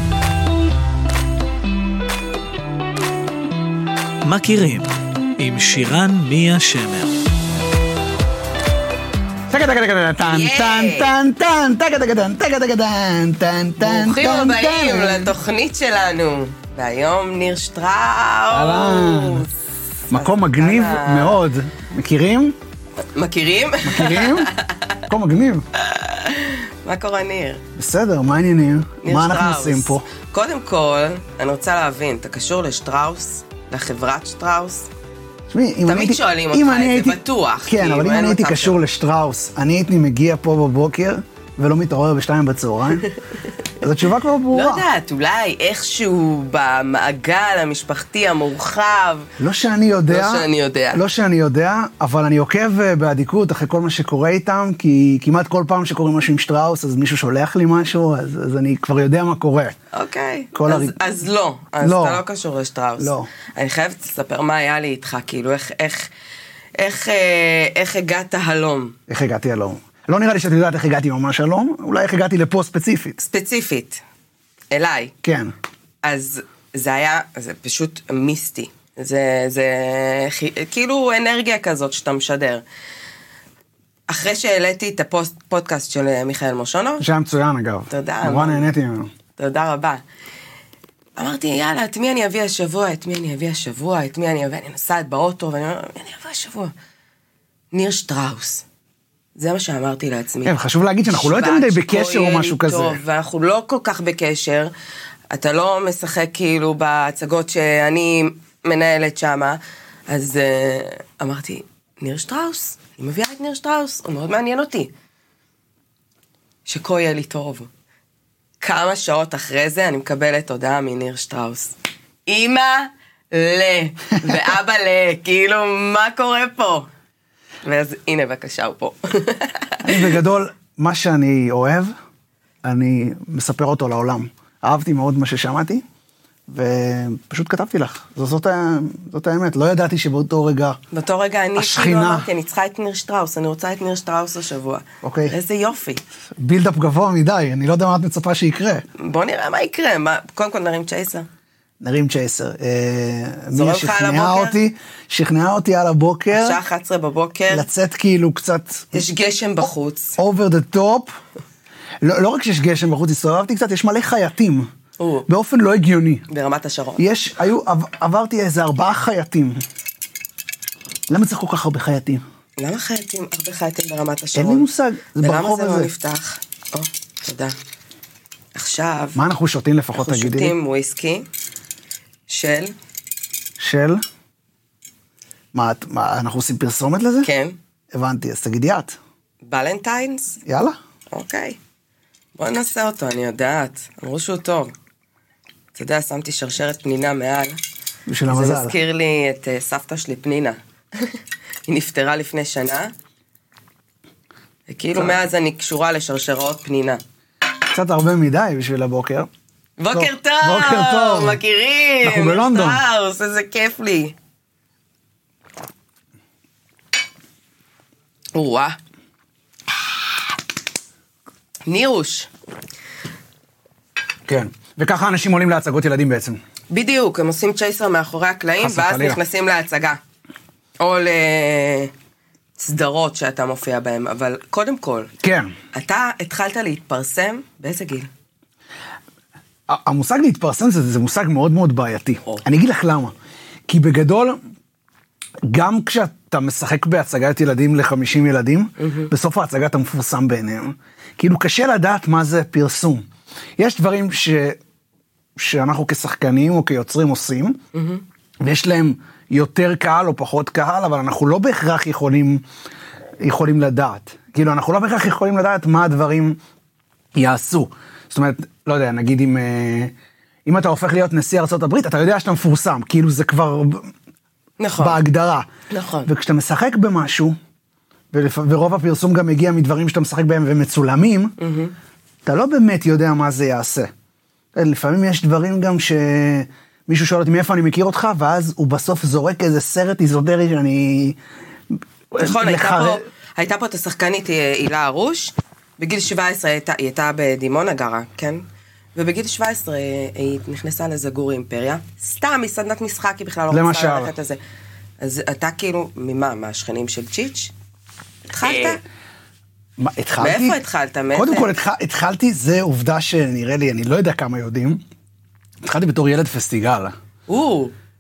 מכירים עם שירן מיה שמר ברוכים הבאים לתוכנית שלנו. והיום ניר. שטראוס. מקום מגניב. מאוד. מכירים? מכירים? מכירים? מקום מגניב. מה קורה ניר? בסדר, מה העניינים? ניר מה אנחנו שטראוס. עושים פה? קודם כל, אני רוצה להבין, אתה קשור לשטראוס? לחברת שטראוס? תשמעי, אם תמיד שואלים אותך את זה, הייתי- בטוח, כן, כאילו, אבל אם אני הייתי קשור. לשטראוס, אני הייתי מגיע פה בבוקר ולא מתעורר בשתיים בצהריים. אז התשובה כבר לא ברורה. יודעת, אולי איכשהו במעגל המשפחתי המורחב. לא שאני יודע, לא שאני יודע. לא שאני יודע, אבל אני עוקב אה, באדיקות אחרי כל מה שקורה איתם, כי כמעט כל פעם שקורה משהו עם שטראוס, אז מישהו שולח לי משהו, אז, אז אני כבר יודע מה קורה. אוקיי, אז, הריב- אז לא, אז לא. אתה לא קשור לשטראוס. לא. אני חייבת לספר מה היה לי איתך, כאילו, איך, איך, איך, אה, איך הגעת הלום, איך הגעתי הלום? לא נראה לי שאת יודעת איך הגעתי ממש הלום, אולי איך הגעתי לפה ספציפית. ספציפית, אליי. כן. אז זה היה, זה פשוט מיסטי. זה, זה כאילו אנרגיה כזאת שאתה משדר. אחרי שהעליתי את הפודקאסט של אה, מיכאל מושונוב, שהיה מצוין אגב. תודה. נורא נהניתי ממנו. תודה רבה. אמרתי, יאללה, את מי אני אביא השבוע? את מי אני אביא השבוע? את מי אני אביא? אני נוסעת באוטו, ואני אומרת, מי אני אביא השבוע? ניר שטראוס. זה מה שאמרתי לעצמי. כן, חשוב להגיד שאנחנו לא יותר מדי בקשר או משהו לי כזה. טוב, ואנחנו לא כל כך בקשר. אתה לא משחק כאילו בהצגות שאני מנהלת שמה. אז uh, אמרתי, ניר שטראוס, אני מביאה את ניר שטראוס, הוא מאוד מעניין אותי. שכה יהיה לי טוב. כמה שעות אחרי זה אני מקבלת הודעה מניר שטראוס. אמא ל, ואבא ל, כאילו, מה קורה פה? ואז הנה בבקשה, הוא פה. אני בגדול, מה שאני אוהב, אני מספר אותו לעולם. אהבתי מאוד מה ששמעתי, ופשוט כתבתי לך. זאת, ה- זאת האמת, לא ידעתי שבאותו רגע... באותו רגע אני השכינה. כאילו אמרתי, אני צריכה את ניר שטראוס, אני רוצה את ניר שטראוס השבוע. אוקיי. איזה יופי. בילדאפ גבוה מדי, אני לא יודע מה את מצפה שיקרה. בוא נראה מה יקרה, מה- קודם כל נרים צ'ייסר. נרים צ'ייסר. אה, מיה על שכנעה? אותי, שכנעה אותי על הבוקר, שעה 11 בבוקר, לצאת כאילו קצת יש גשם בחוץ. over the top. לא, רק שיש גשם בחוץ, הסתובבתי קצת, יש מלא חייטים. או. באופן לא הגיוני. ברמת השרון. יש, היו, עב, עברתי איזה ארבעה חייטים. למה צריך כל כך הרבה חייטים? למה חייטים, הרבה חייטים ברמת השרון? אין לי מושג, זה ולמה ברחוב זה לא הזה. נפתח? או, תודה. עכשיו, מה אנחנו שותים לפחות, אנחנו תגידי לי? שותים וויסקי של, של? מה, את- מה, אנחנו עושים פרסומת לזה? כן, הבנתי, אז תגידי את. בלנטיינס? יאללה. אוקיי. בוא ננסה אותו, אני יודעת. אמרו שהוא טוב. אתה יודע, שמתי שרשרת פנינה מעל. בשביל זה המזל. מזכיר לי את אה, סבתא שלי, פנינה. היא נפטרה לפני שנה, וכאילו מאז אני קשורה לשרשראות פנינה. קצת הרבה מדי בשביל הבוקר. בוקר טוב! בוקר טוב. מכירים! אנחנו בלונדון. שטראוס, איזה כיף לי. או-אה. נירוש. כן. וככה אנשים עולים להצגות ילדים בעצם. בדיוק, הם עושים צ'ייסר מאחורי הקלעים, ואז וחלילה. נכנסים להצגה. או לסדרות שאתה מופיע בהן, אבל קודם כל, כן. אתה התחלת להתפרסם, באיזה גיל? המושג להתפרסם זה, זה מושג מאוד מאוד בעייתי. או. אני אגיד לך למה. כי בגדול, גם כשאתה משחק בהצגת ילדים ל-50 ילדים, בסוף ההצגה אתה מפורסם בעיניהם. כאילו קשה לדעת מה זה פרסום. יש דברים ש... שאנחנו כשחקנים או כיוצרים עושים, ויש להם יותר קהל או פחות קהל, אבל אנחנו לא בהכרח יכולים, יכולים לדעת. כאילו, אנחנו לא בהכרח יכולים לדעת מה הדברים יעשו. זאת אומרת, לא יודע, נגיד אם, אה, אם אתה הופך להיות נשיא ארה"ב, אתה יודע שאתה מפורסם, כאילו זה כבר נכון. בהגדרה. נכון. וכשאתה משחק במשהו, ולפ... ורוב הפרסום גם מגיע מדברים שאתה משחק בהם ומצולמים, אתה לא באמת יודע מה זה יעשה. לפעמים יש דברים גם שמישהו שואל אותי מאיפה אני מכיר אותך, ואז הוא בסוף זורק איזה סרט איזוטרי שאני נכון, הייתה לחר- פה- הייתה פה את השחקנית אה, הילה הרוש, בגיל 17 הייתה- היא הייתה בדימונה גרה, כן? ובגיל 17 אה, היא נכנסה לזגורי אימפריה, סתם מסדנת משחק, היא בכלל לא. רצתה ללכת לזה. אז אתה כאילו, ממה, מהשכנים של צ'יץ'? התחלת? אה, מה, התחלתי? מאיפה התחלת? קודם כל התח... התחלתי, זה עובדה שנראה לי, אני לא יודע כמה יודעים. התחלתי בתור ילד פסטיגל. או,